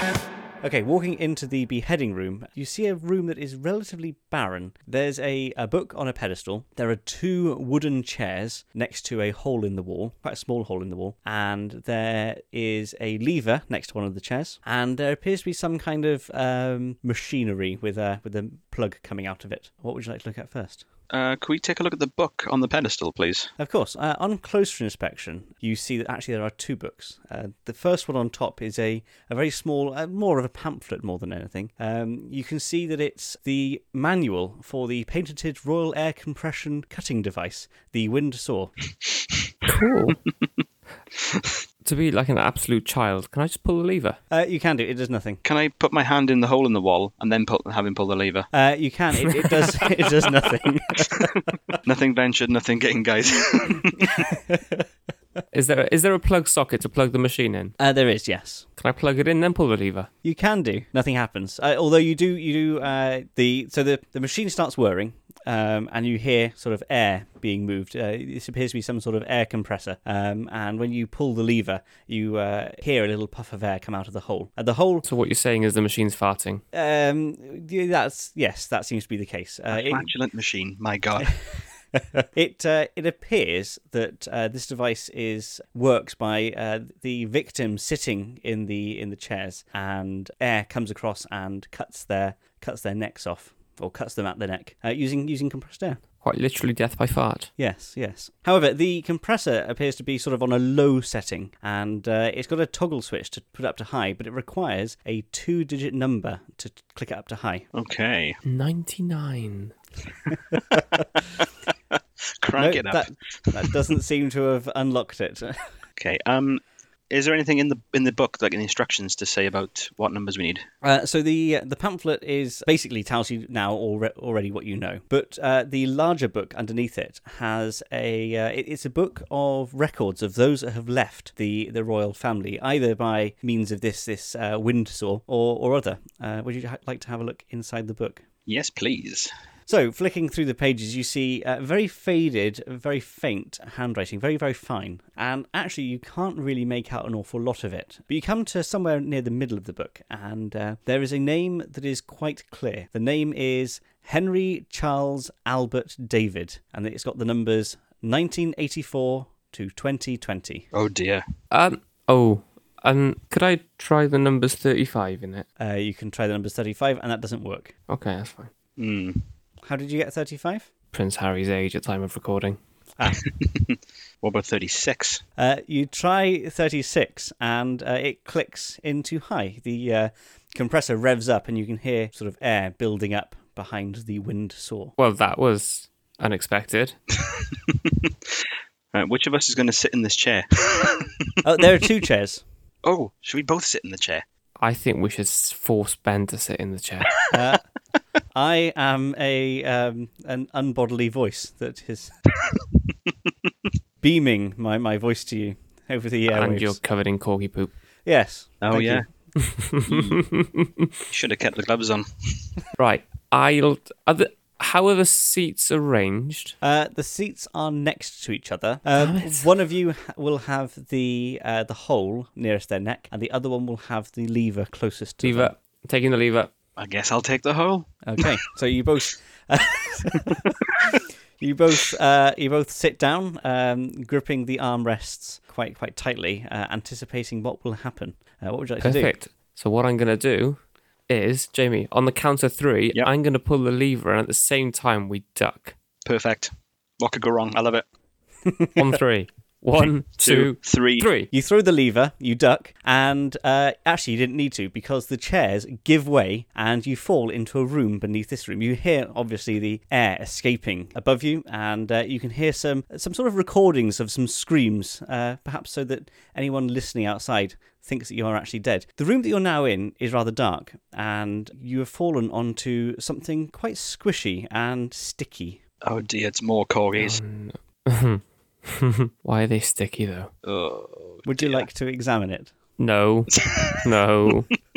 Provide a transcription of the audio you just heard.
Okay, walking into the beheading room, you see a room that is relatively barren. There's a, a book on a pedestal. There are two wooden chairs next to a hole in the wall, quite a small hole in the wall, and there is a lever next to one of the chairs, and there appears to be some kind of um, machinery with a with a plug coming out of it. What would you like to look at first? Uh, could we take a look at the book on the pedestal, please? Of course. Uh, on closer inspection, you see that actually there are two books. Uh, the first one on top is a, a very small, uh, more of a pamphlet more than anything. Um, you can see that it's the manual for the patented Royal Air Compression cutting device, the wind saw. Cool. to be like an absolute child, can I just pull the lever? Uh, you can do it, it does nothing. Can I put my hand in the hole in the wall and then pull, have him pull the lever? Uh, you can, it, it does it does nothing. nothing ventured, nothing gained, guys. Is there is there a plug socket to plug the machine in? Uh, there is, yes. Can I plug it in then pull the lever? You can do. Nothing happens. Uh, although you do, you do uh, the so the the machine starts whirring, um, and you hear sort of air being moved. Uh, this appears to be some sort of air compressor. Um, and when you pull the lever, you uh, hear a little puff of air come out of the hole. And the hole, So what you're saying is the machine's farting. um, yeah, that's yes, that seems to be the case. Uh, it, Flatulent machine, my god. it uh, it appears that uh, this device is works by uh, the victim sitting in the in the chairs, and air comes across and cuts their cuts their necks off or cuts them at the neck uh, using using compressed air. Quite literally death by fart. Yes, yes. However, the compressor appears to be sort of on a low setting, and uh, it's got a toggle switch to put up to high, but it requires a two-digit number to t- click it up to high. Okay, Ninety nine. crank No, it up. That, that doesn't seem to have unlocked it. Okay. Um, Is there anything in the in the book, like in the instructions, to say about what numbers we need? Uh, so the the pamphlet is basically tells you now alre- already what you know, but uh, the larger book underneath it has a uh, it- it's a book of records of those that have left the, the royal family either by means of this this uh, Windsor or or other. Uh, would you ha- like to have a look inside the book? Yes, please. So, flicking through the pages, you see uh, very faded, very faint handwriting, very, very fine. And actually, you can't really make out an awful lot of it. But you come to somewhere near the middle of the book, and uh, there is a name that is quite clear. The name is Henry Charles Albert David, and it's got the numbers 1984 to 2020. Oh dear. Um. Oh. Um. Could I try the numbers thirty-five in it? Uh, you can try the numbers 35, and that doesn't work. Okay, that's fine. Hmm. How did you get 35? Prince Harry's age at time of recording. What about thirty-six? Uh, you try 36 and uh, it clicks into high. The uh, compressor revs up and you can hear sort of air building up behind the wind saw. Well, that was unexpected. Right, Uh, which of us is going to sit in this chair? oh, there are two chairs. oh, should we both sit in the chair? I think we should s- force Ben to sit in the chair. I am a um, an unbodily voice that is beaming my, my voice to you over the and airwaves. you're covered in corgi poop. Yes. Oh Thank you. yeah. Should have kept the gloves on. Right. I'll. Are the, how are the seats arranged? Uh, the seats are next to each other. Um, one of you ha- will have the uh, the hole nearest their neck, and the other one will have the lever closest to Lever. Taking the lever. I guess I'll take the hole. them. Okay, so you both you both uh, you both sit down, um, gripping the armrests quite quite tightly, uh, anticipating what will happen. Uh, what would you like to do? Perfect. So what I'm gonna do is, Jamie, on the count of three, Yep. I'm gonna pull the lever, and at the same time we duck. Perfect. What could go wrong? I love it. On three. One, two, three. three. You throw the lever, you duck, and uh, actually you didn't need to because the chairs give way and you fall into a room beneath this room. You hear obviously the air escaping above you, and uh, you can hear some some sort of recordings of some screams, uh, perhaps so that anyone listening outside thinks that you are actually dead. The room that you're now in is rather dark, and you have fallen onto something quite squishy and sticky. Oh dear, it's more corgis. Why are they sticky though? Oh, Would you like to examine it? No, no.